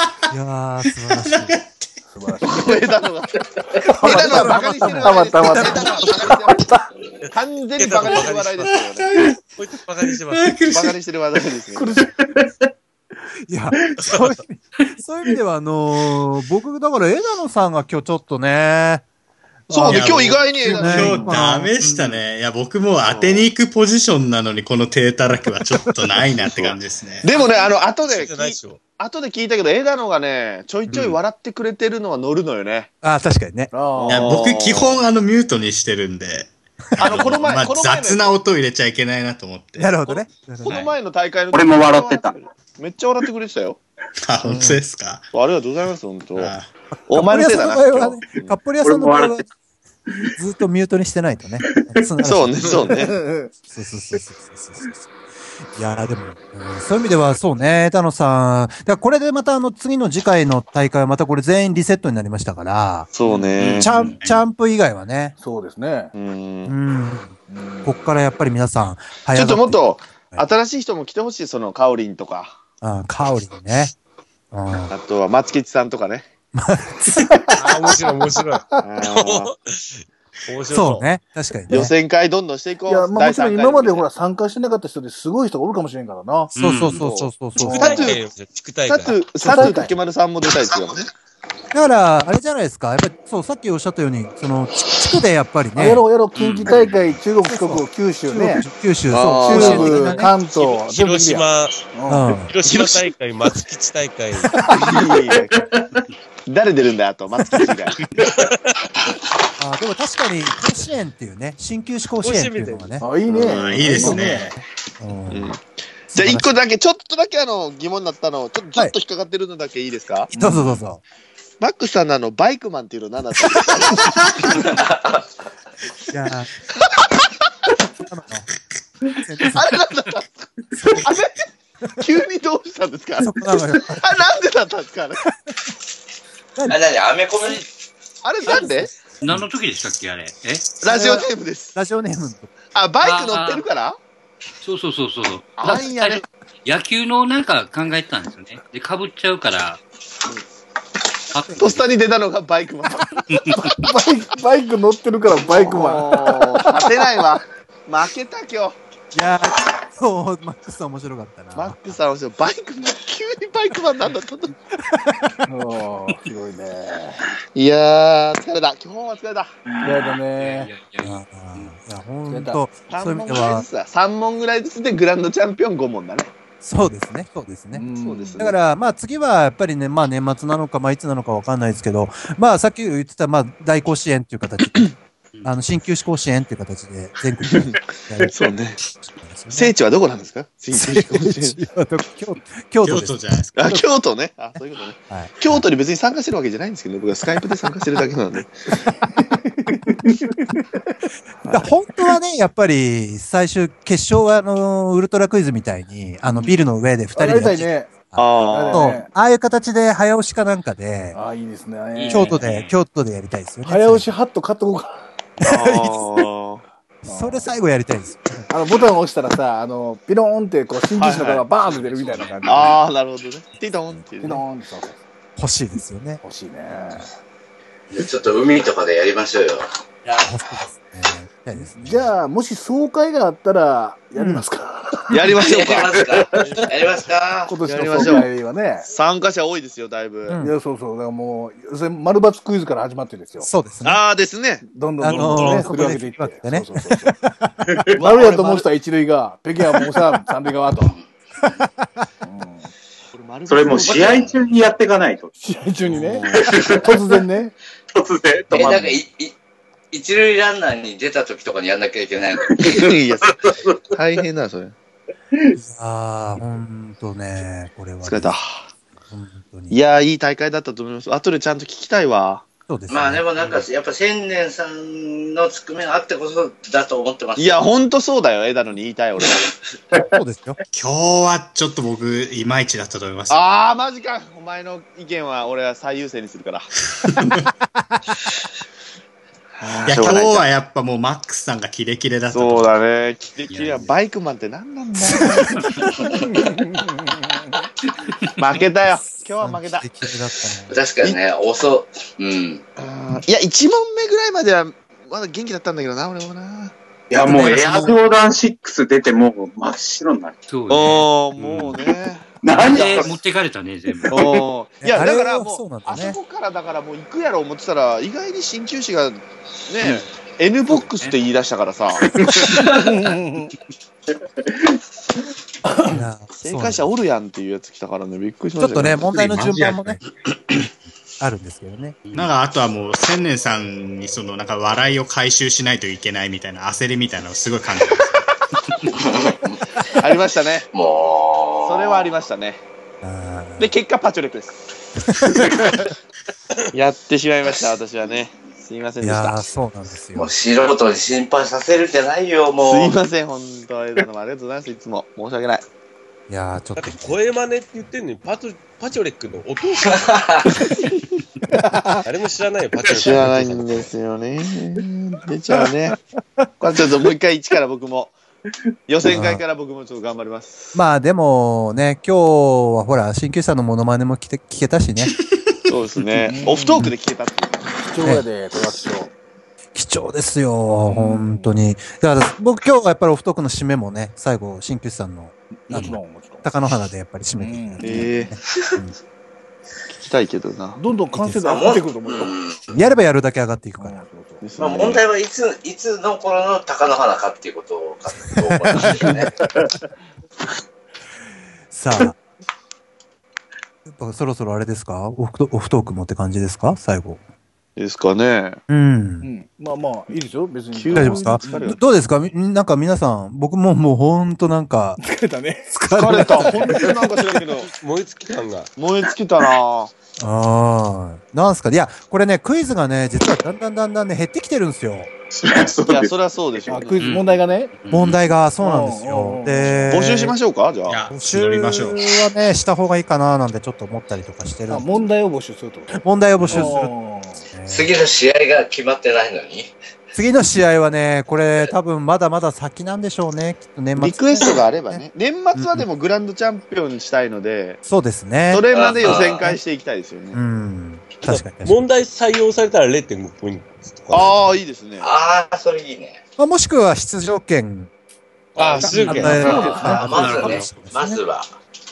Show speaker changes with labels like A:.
A: いやー、素晴らしい。
B: 素晴らしい。
C: 枝野が。枝野はバカにしてる笑いです。
B: たまたま
C: 枝野はバカにしてる。完全にバカにしてる笑いですよね。
D: ト。こいつバカにしてます。
C: バカにしてる笑いですよね。
A: いや、そういう意味、そういう意味では、あのー、僕、だから、枝野さんが今日ちょっとね、
C: そうね、
E: あ
C: 今日意外に枝野。
E: 今日ダメでしたね。いや、僕も当てに行くポジションなのに、この低たらくはちょっとないなって感じですね。
C: でもね、あの、後
D: そう
C: で
D: じゃないで
C: 聞い、
D: しょ。
C: 後で聞いたけど、枝野がね、ちょいちょい笑ってくれてるのは乗るのよね。
A: あー、確かにね。
B: あ
E: い
B: あ
E: や、僕基本あのミュートにしてるんで、
C: あの、この前、
E: まあ
C: この前の
E: 雑な音入れちゃいけないなと思って。
A: なるほどね。
C: この前の大会の
F: 俺も笑ってた。
C: めっちゃ笑ってくれてたよ。
E: あ、本当ですか、
C: ありがとうございます、本当。
E: あ
C: お前のせいだな。
A: カップリアさんの場合はね
C: 今日
A: カッポリアさんの場合は
F: 俺も笑っ、
A: ずっとミュートにしてないとね。
C: そうね、そうね。
A: そうそうそうそうそうそうそう。いやーでも、うんそういう意味では、そうね、枝野さん。だからこれでまた、あの、次の次回の大会はまたこれ全員リセットになりましたから、
C: そうね
A: チ。ャン、チャンプ以外はね、
B: そうですね
C: う。
A: うんん、こっからやっぱり皆さん、
C: ちょっともっと、
A: はい
C: 新しい人も来てほしい、その、かおりんとか、
A: うん、カオリンね。うん。
C: あとは松吉さんとかね。
D: あー、面白い、面白い。
C: あー
D: 面白
A: そうね。確かに
C: 予
A: ね。
C: 選会どんどんしていこう。
B: いや、まあ、も
C: 第
B: ちろ
C: 三
B: ん
C: 回
B: 今までほら参加してなかった人ですごい人がおるかもしれんからな。
A: そうそうそうそうそうそう。
B: うん
D: 地区大会ですよ地区大
C: サ
D: 会。
C: ツ、サツ竹丸さんも出たいですよ。
A: だから、あれじゃないですか。やっぱり、そう、さっきおっしゃったように、その、地地区でやっぱり
B: や
A: ね、
B: ろうやろう、近畿大会、中国、四国、九州ね
A: 中。国九州、
C: あ
A: そ
C: ー
A: う、中
B: 中
A: 心的
B: 部、
A: なね。
B: 関東、全部
D: 広
B: クリア
D: 島、
B: うん
A: うん。
D: 広島大会、松吉 大会。
C: いやいや誰出るんだよ、あと、松木以外。
A: あーでも確かに、甲子園っていうね、新旧市甲子園っていうのがね。
B: あ、いい
E: うん
B: ね。
E: いいですね。
A: うん
C: うんじゃあ、一個だけ、ちょっとだけあの、疑問だったの、ちょっと、ちょっと引っかかってるのだけいいですか
A: どうぞどうぞ。
C: マックスさんのあの、バイクマンっていうの何だったんですか
A: いやー
C: あれ なんだったんですかあれ急にどうしたんですかあ、
A: そこなのよ。
C: なんでだったんですかあれ
G: あ、なに、アメコミ
C: あれなんで
H: 何の時でしたっけ、あれ。え
C: ラジオネームです。
A: ラジオネームのとこ
C: あ、バイク乗ってるから
H: そうそうそうそう。
C: あんやね
H: 野球のなんか考えてたんですよね。で、被っちゃうから。あ
C: とっさに出たのがバイクマン。
B: バイク、バイク乗ってるからバイクマン。
C: もう勝てないわ。負けた今日。
A: いやー、そう、マックス面白かった
C: マッ
A: な。
C: クさんはそうバイクマン、急にバイクマンなんだったの
B: おーひどいね。
C: いやー、疲れた。基本は疲れた。
B: 嫌だ
H: いやい
B: ね。
H: やい
A: う
H: やいや
A: んいや、ほんと、そう
C: 3
A: いう
C: 問
A: 意味で
C: ぐらい
A: は
C: ず、つだ。3問ぐらいずつでグランドチャンピオン5問だね。
A: そうですね、そうですね。
B: ん
C: そうですね
A: だから、まあ次はやっぱりね、まあ年末なのか、まあいつなのかわかんないですけど、まあさっき言ってた、まあ大甲子園っていう形で、あの、新旧市甲子園っていう形で、全国でや る
C: そうね。
A: ですよね。
C: 聖地はどこなんですか新
A: 聖地はどこ京京
E: 京
A: 都です
E: 都。じゃないですか。
C: あ、京都ね。あ、そういうことね。
A: はい
C: 京都に別に参加してるわけじゃないんですけどね。僕はスカイプで参加してるだけなんで。
A: だから本当はね、やっぱり最終決勝はあの、ウルトラクイズみたいに、あのビルの上で二人
B: や
A: で
B: りた
A: やっ
B: い
A: て、
B: ね。
C: あ
A: そ
B: あ
A: う ああいう形で早押しかなんかで、
B: あー、いいですね。
A: 京都で、京都でやりたいですよね。
B: 早押しハット買っとこうか。
C: あ。
A: それ最後やりたいです。
B: あの、ボタン押したらさ、あの、ピローンって、こう、新人種の顔がバーンって出るみたいな感じ。
C: ああ、なるほどね。ティドンっていう
B: ピ
C: ね、
B: ローンってそうそう。
A: 欲しいですよね。
B: 欲しいね。
G: ちょっと海とかでやりましょうよ。
A: 欲しいですね。やりたいですね
B: じゃあ、もし総会があったら、やりますか。
C: やりましょう
G: やり
C: か
G: ま。すかやりますか
B: 今年
C: やり
B: の
C: まし
B: 総
C: ょう
B: 会はね。
C: 参加者多いですよ、だいぶ。
A: うん
B: いや、そうそう。だからもう、それ丸抜クイズから始まってですよ。
A: そうですね。
C: ああですね。
B: どんどんどん
D: あ
B: どん
D: の
B: ね、
D: ー
B: 振り分けてい
A: ここで
B: って。
A: ね
B: そうそうそう丸やと思ってた一塁が、ペケはもうさ、三塁側と。うん
F: それもう試合中にやっていかないと。
B: 試合中にね、突然ね。
F: 突然
G: え、
F: 止ま
G: なんか
F: る
G: い、い、一塁ランナーに出た時とかにやんなきゃいけないの。
C: いや、大変だ、それ。
A: ああ、ほんとね、これは、ね。
C: 疲れた。。
A: 本当に。
C: いやー、いい大会だったと思います。後でちゃんと聞きたいわ。
A: そうです、
G: まあでもなんか、やっぱ千年さんのつくめがあってこそだと思ってます。
C: いや、ほんとそうだよ、枝野に言いたい、俺。
A: そうですよ。
E: 今日はちょっと僕、いまいちだったと思います。
C: ああ、マジか。お前の意見は俺は最優先にするから。
E: いや、今日はやっぱもうマックスさんがキレキレだったと思。
C: そううだね。キレキ
H: い
C: レ
H: や
C: はい
H: や
C: バイクマンって何なんだよ。負けたよ。今日は負けた。
A: 素敵だったね。
G: 確かにね、遅、うん。
C: あーいや、1問目ぐらいまではまだ元気だったんだけどな、俺もな。
F: いや、もうエアジョーダン6出てもう真っ白になる。
H: そうね。
C: おー、
H: ね
C: もうね。
F: なんだ
H: で
F: これ
H: 持ってかれたね、全部。
C: おーいや、
A: あれ
C: だ
A: は
C: からも
A: そう
C: う
A: なん、だ
C: あ
A: ね
C: そこからだからもう行くやろ思ってたら、意外に鍼灸師がね、N ボックスって言い出したから さ、
A: いや
C: 正解者おるやんっていうやつ来たからね、びっくりし
A: そう
C: ま
A: なんですち
C: しけど
A: ょったとね、問題の順番もね、あるんですけどね。
E: なんかあとはもう千年さんにそのなんか笑いを回収しないといけないみたいな焦りみたいなのをすごい感じます。
C: ありましたね。
G: もう。
C: それはありましたね。
A: あー
C: で、結果パチョレックです。 やってしまいました、私はね。すいません
A: い
C: でし
A: やー
C: た。す
A: そうなんです
G: も
A: よ
G: う。素人に心配させるんじゃないよ、もう。
C: いません、本当枝野もありがとうございます、いつも。申し訳ない。
A: いやーちょっ
D: だって
A: と。
D: 声真似って言ってるのに、パトパチョレックのお父さん。誰も知らないよ、パチョレック。
C: 知らないんですよね。出ちゃうね。これちょっともう一回一から僕も、予選会から僕もちょっと頑張ります。
A: まあでもね、今日はほら、新旧さんのモノマネも聞け 聞けたしね。
C: そうですね。オフトークで聞けたっていう。
B: 貴重やで、これは貴重。
A: 貴重ですよ、本当に。だから僕今日はやっぱりオフトークの締めもね、最後、新旧さんの
B: もちろん、もちろん。
A: 高野原でやっぱり締めていただいて
C: ええ聞きたいけどな。
B: どんどん完成度上がってくると思うよ。
A: やればやるだけ上がっていくから。
G: まあ、問題はいつ、いつの頃の貴乃花かっていうことかと思いますよね。
A: さあ。やっぱそろそろあれですかオフトオフトークもって感じですか最後。
C: ですかね。
A: うん
B: う。ん。まあまあ、いいですよ、別に。
C: 急
A: 大丈夫ですか
C: 疲れ
A: ど
C: た
A: どうですかみなんか皆さん、僕ももうほんとなんか、
B: 疲れたね。
C: 疲れた。本当になんか知らんけど。
D: 燃え尽き感が。
C: 燃え尽きたな
A: ああ、なんすかいや、これね、クイズがね、実はだんだんだんだんね、減ってきてるんですよ。
F: そりゃそう
C: いや、
F: です。
C: そりゃそうでしょ
B: あ
C: うね。
B: クイズ問題がね。
A: 問題が、そうなんです
B: うんうんう
A: よ
B: ん。
A: で、
C: 募集しましょうかじゃ
E: い
C: あ。
E: や、
A: 募集
E: 乗りましょう。
A: はね、した方がいいかななんてちょっと思ったりとかしてる
B: あ、。問題を募集するってこと
A: 問題を募集する
B: 募
A: ね。
G: 次の試合が決まってないのに。
A: 次の試合はね、これ多分まだまだ先なんでしょうね。きっと年末。
C: リクエストがあればね。年末はでもグランドチャンピオンにしたいので、
A: そうですね
C: そ。れまで予選会していきたいですよ
A: う
C: ね。
A: ん。確かに確かに
D: 問題採用されたら0.5ポイントとか。あ。
C: ああ、いいですね。
G: ああ、それいいね。
A: まあ。もしくは出場権。
D: ああ、すぐ
A: あ
D: や。
A: えー
B: そうですね
A: あ
G: まずは
A: なるほど
G: ね
A: ですね、
G: まずは。